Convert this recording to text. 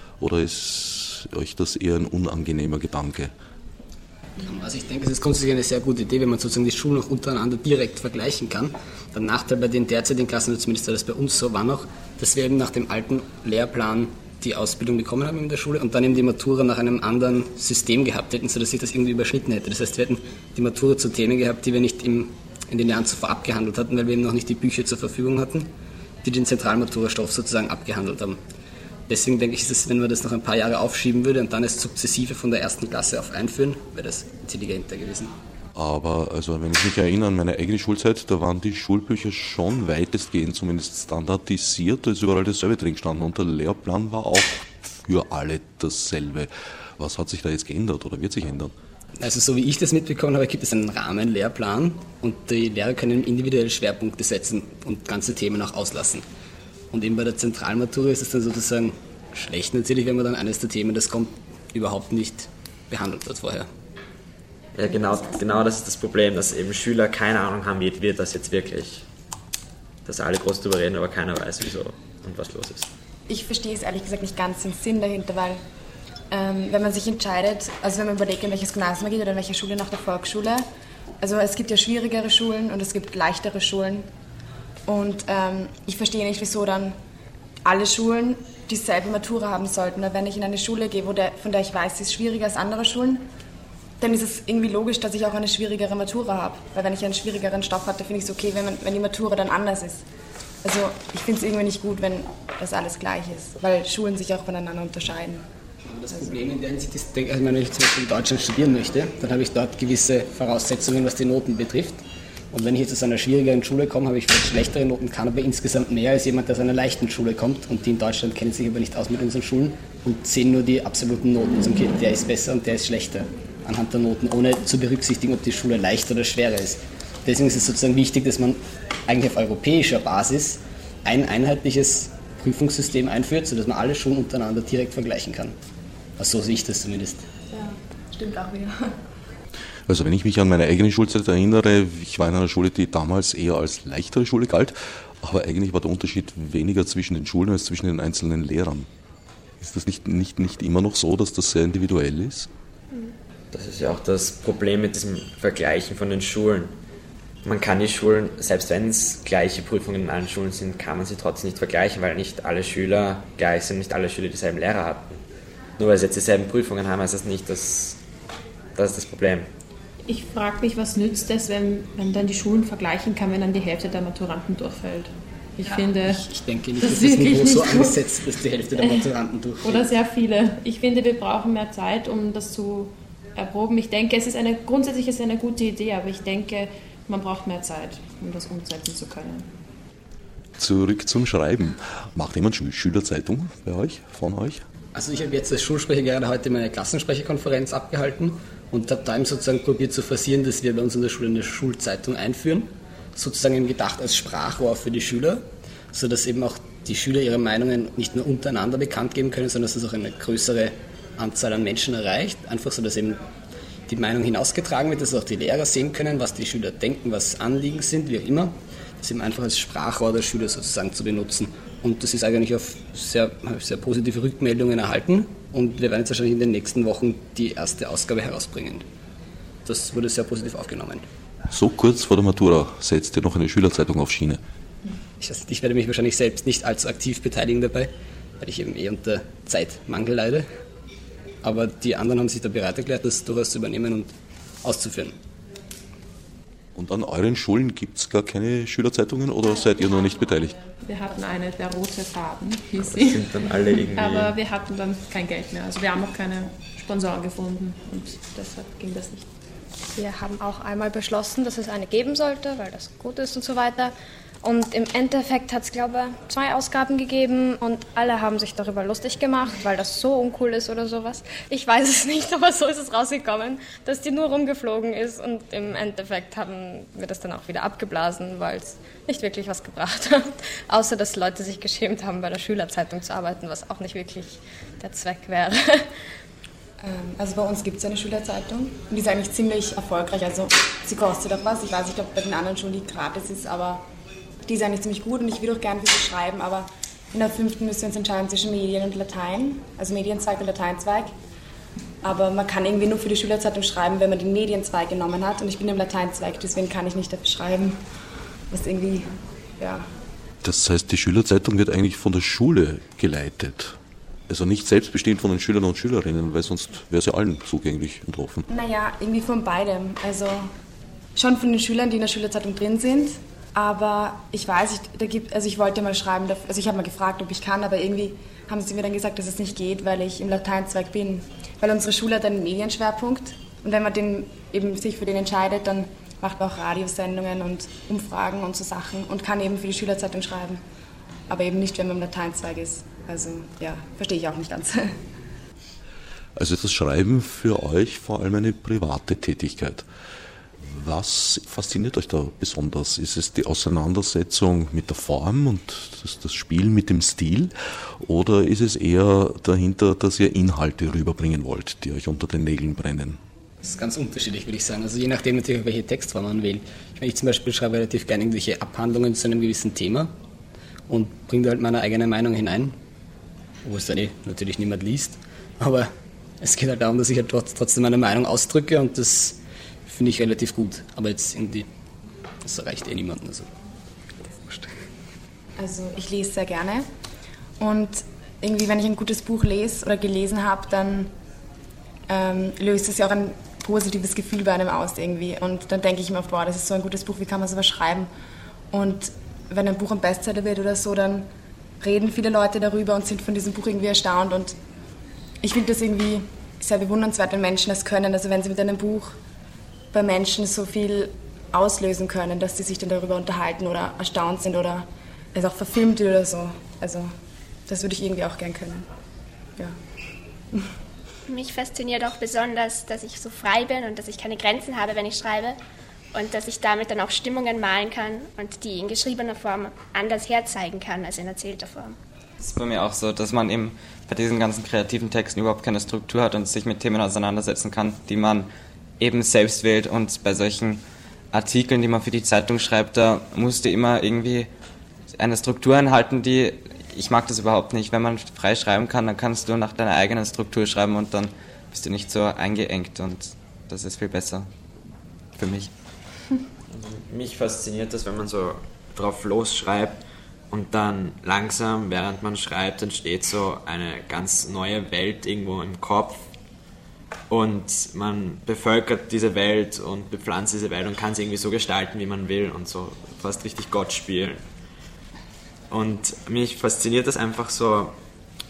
Oder ist euch das eher ein unangenehmer Gedanke? Also ich denke, es ist grundsätzlich eine sehr gute Idee, wenn man sozusagen die Schulen auch untereinander direkt vergleichen kann. Der Nachteil bei den derzeitigen Klassen, zumindest war das bei uns so, war noch, dass wir eben nach dem alten Lehrplan die Ausbildung bekommen haben in der Schule und dann eben die Matura nach einem anderen System gehabt hätten, sodass sich das irgendwie überschnitten hätte. Das heißt, wir hätten die Matura zu Themen gehabt, die wir nicht im, in den Jahren zuvor abgehandelt hatten, weil wir eben noch nicht die Bücher zur Verfügung hatten, die den Zentralmatura-Stoff sozusagen abgehandelt haben. Deswegen denke ich, dass wenn man das noch ein paar Jahre aufschieben würde und dann es sukzessive von der ersten Klasse auf einführen, wäre das intelligenter gewesen. Aber also wenn ich mich erinnere an meine eigene Schulzeit, da waren die Schulbücher schon weitestgehend zumindest standardisiert, da ist überall dasselbe drin gestanden und der Lehrplan war auch für alle dasselbe. Was hat sich da jetzt geändert oder wird sich ändern? Also so wie ich das mitbekommen habe, gibt es einen Rahmenlehrplan und die Lehrer können individuelle Schwerpunkte setzen und ganze Themen auch auslassen. Und eben bei der Zentralmatura ist es dann sozusagen schlecht natürlich, wenn man dann eines der Themen, das kommt, überhaupt nicht behandelt wird vorher. Ja, genau, genau das ist das Problem, dass eben Schüler keine Ahnung haben, wie wird das jetzt wirklich. Dass alle groß darüber reden, aber keiner weiß, wieso und was los ist. Ich verstehe es ehrlich gesagt nicht ganz den Sinn dahinter, weil ähm, wenn man sich entscheidet, also wenn man überlegt, in welches Gymnasium man geht oder in welche Schule nach der Volksschule, also es gibt ja schwierigere Schulen und es gibt leichtere Schulen und ähm, ich verstehe nicht, wieso dann alle Schulen dieselbe Matura haben sollten. Wenn ich in eine Schule gehe, der, von der ich weiß, sie ist schwieriger als andere Schulen, dann ist es irgendwie logisch, dass ich auch eine schwierigere Matura habe. Weil wenn ich einen schwierigeren Stoff hatte, finde ich es okay, wenn, man, wenn die Matura dann anders ist. Also ich finde es irgendwie nicht gut, wenn das alles gleich ist, weil Schulen sich auch voneinander unterscheiden. Das Problem in der Hinsicht ist, also wenn ich zum Beispiel in Deutschland studieren möchte, dann habe ich dort gewisse Voraussetzungen, was die Noten betrifft. Und wenn ich jetzt aus einer schwierigeren Schule komme, habe ich vielleicht schlechtere Noten, kann aber insgesamt mehr als jemand, der aus einer leichten Schule kommt. Und die in Deutschland kennen sich aber nicht aus mit unseren Schulen und sehen nur die absoluten Noten. Also okay, der ist besser und der ist schlechter anhand der Noten, ohne zu berücksichtigen, ob die Schule leicht oder schwerer ist. Deswegen ist es sozusagen wichtig, dass man eigentlich auf europäischer Basis ein einheitliches Prüfungssystem einführt, sodass man alle Schulen untereinander direkt vergleichen kann. Also so sehe ich das zumindest. Ja, stimmt auch wieder. Also wenn ich mich an meine eigene Schulzeit erinnere, ich war in einer Schule, die damals eher als leichtere Schule galt, aber eigentlich war der Unterschied weniger zwischen den Schulen als zwischen den einzelnen Lehrern. Ist das nicht, nicht, nicht immer noch so, dass das sehr individuell ist? Das ist ja auch das Problem mit diesem Vergleichen von den Schulen. Man kann die Schulen, selbst wenn es gleiche Prüfungen in allen Schulen sind, kann man sie trotzdem nicht vergleichen, weil nicht alle Schüler gleich sind, nicht alle Schüler dieselben Lehrer hatten. Nur weil sie jetzt dieselben Prüfungen haben, heißt das nicht, dass das ist das Problem. Ich frage mich, was nützt es, wenn man dann die Schulen vergleichen kann, wenn dann die Hälfte der Maturanten durchfällt? Ich ja. finde. Ich, ich, denke nicht, das dass das Niveau so angesetzt ist, dass die Hälfte der Maturanten durchfällt. Oder sehr viele. Ich finde, wir brauchen mehr Zeit, um das zu erproben. Ich denke, es ist eine, grundsätzlich ist es eine gute Idee, aber ich denke, man braucht mehr Zeit, um das umsetzen zu können. Zurück zum Schreiben. Macht jemand Schülerzeitung bei euch, von euch? Also ich habe jetzt als Schulsprecher gerade heute meine Klassensprecherkonferenz abgehalten und habe da eben sozusagen probiert zu forcieren, dass wir bei uns in der Schule eine Schulzeitung einführen, sozusagen gedacht als Sprachrohr für die Schüler, sodass eben auch die Schüler ihre Meinungen nicht nur untereinander bekannt geben können, sondern dass es auch eine größere Anzahl an Menschen erreicht, einfach so, dass eben die Meinung hinausgetragen wird, dass auch die Lehrer sehen können, was die Schüler denken, was Anliegen sind, wie auch immer, das eben einfach als Sprachrohr der Schüler sozusagen zu benutzen. Und das ist eigentlich auf sehr, sehr positive Rückmeldungen erhalten und wir werden jetzt wahrscheinlich in den nächsten Wochen die erste Ausgabe herausbringen. Das wurde sehr positiv aufgenommen. So kurz vor der Matura setzt ihr noch eine Schülerzeitung auf Schiene. Ich, ich werde mich wahrscheinlich selbst nicht allzu aktiv beteiligen dabei, weil ich eben eh unter Zeitmangel leide. Aber die anderen haben sich da bereit erklärt, das durchaus zu übernehmen und auszuführen. Und an euren Schulen gibt es gar keine Schülerzeitungen oder seid ihr noch nicht beteiligt? Wir hatten eine, der rote Faden hieß sie. Sind dann alle irgendwie Aber wir hatten dann kein Geld mehr. Also wir haben auch keine Sponsoren gefunden und deshalb ging das nicht. Wir haben auch einmal beschlossen, dass es eine geben sollte, weil das gut ist und so weiter. Und im Endeffekt hat es, glaube ich, zwei Ausgaben gegeben und alle haben sich darüber lustig gemacht, weil das so uncool ist oder sowas. Ich weiß es nicht, aber so ist es rausgekommen, dass die nur rumgeflogen ist und im Endeffekt haben wir das dann auch wieder abgeblasen, weil es nicht wirklich was gebracht hat. Außer, dass Leute sich geschämt haben, bei der Schülerzeitung zu arbeiten, was auch nicht wirklich der Zweck wäre. Ähm, also bei uns gibt es eine Schülerzeitung und die ist eigentlich ziemlich erfolgreich. Also sie kostet auch was. Ich weiß nicht, ob bei den anderen Schulen die gratis ist, aber die ist eigentlich ziemlich gut und ich würde auch gerne für sie schreiben, aber in der fünften müssen wir uns entscheiden zwischen Medien und Latein, also Medienzweig und Lateinzweig. Aber man kann irgendwie nur für die Schülerzeitung schreiben, wenn man den Medienzweig genommen hat und ich bin im Lateinzweig, deswegen kann ich nicht dafür schreiben. Was irgendwie, ja. Das heißt, die Schülerzeitung wird eigentlich von der Schule geleitet. Also nicht selbstbestimmt von den Schülern und Schülerinnen, weil sonst wäre es ja allen zugänglich und offen. Naja, irgendwie von beidem. Also schon von den Schülern, die in der Schülerzeitung drin sind, aber ich weiß, ich, da gibt, also ich wollte mal schreiben, also ich habe mal gefragt, ob ich kann, aber irgendwie haben sie mir dann gesagt, dass es nicht geht, weil ich im Lateinzweig bin. Weil unsere Schule hat einen Medienschwerpunkt und wenn man den, eben sich für den entscheidet, dann macht man auch Radiosendungen und Umfragen und so Sachen und kann eben für die Schülerzeitung schreiben. Aber eben nicht, wenn man im Lateinzweig ist. Also ja, verstehe ich auch nicht ganz. Also ist das Schreiben für euch vor allem eine private Tätigkeit. Was fasziniert euch da besonders? Ist es die Auseinandersetzung mit der Form und das, Spiel mit dem Stil? Oder ist es eher dahinter, dass ihr Inhalte rüberbringen wollt, die euch unter den Nägeln brennen? Das ist ganz unterschiedlich, würde ich sagen. Also je nachdem natürlich, welche Textform man wählt. Ich, zum Beispiel schreibe relativ gerne irgendwelche Abhandlungen zu einem gewissen Thema und bringe halt meine eigene Meinung hinein, wo es dann eh natürlich niemand liest. Aber es geht halt darum, dass ich halt trotzdem meine Meinung ausdrücke und das finde ich relativ gut. Aber jetzt irgendwie, das erreicht eh niemanden. Also, also ich lese sehr gerne und irgendwie, wenn ich ein gutes Buch lese oder gelesen habe, dann ähm, löst es ja auch ein positives Gefühl bei einem aus irgendwie. Und dann denke ich mir, boah, das ist so ein gutes Buch, wie kann man sowas schreiben? Und wenn ein Buch ein Bestseller wird oder so, dann reden viele Leute darüber und sind von diesem Buch irgendwie erstaunt. Und ich finde das irgendwie sehr bewundernswert, wenn Menschen das können. Also wenn sie mit einem Buch bei Menschen so viel auslösen können, dass sie sich dann darüber unterhalten oder erstaunt sind oder es auch verfilmt wird oder so. Also das würde ich irgendwie auch gern können. Ja. Mich fasziniert auch besonders, dass ich so frei bin und dass ich keine Grenzen habe, wenn ich schreibe und dass ich damit dann auch Stimmungen malen kann und die in geschriebener Form anders herzeigen kann als in erzählter Form. Es ist bei mir auch so, dass man eben bei diesen ganzen kreativen Texten überhaupt keine Struktur hat und sich mit Themen auseinandersetzen kann, die man eben selbst wählt. Und bei solchen Artikeln, die man für die Zeitung schreibt, da musst du immer irgendwie eine Struktur einhalten, die ich mag das überhaupt nicht. Wenn man frei schreiben kann, dann kannst du nach deiner eigenen Struktur schreiben und dann bist du nicht so eingeengt und das ist viel besser für mich. Mich fasziniert das, wenn man so drauf losschreibt und dann langsam, während man schreibt, entsteht so eine ganz neue Welt irgendwo im Kopf und man bevölkert diese Welt und bepflanzt diese Welt und kann sie irgendwie so gestalten, wie man will und so fast richtig Gott spielen. Und mich fasziniert das einfach so,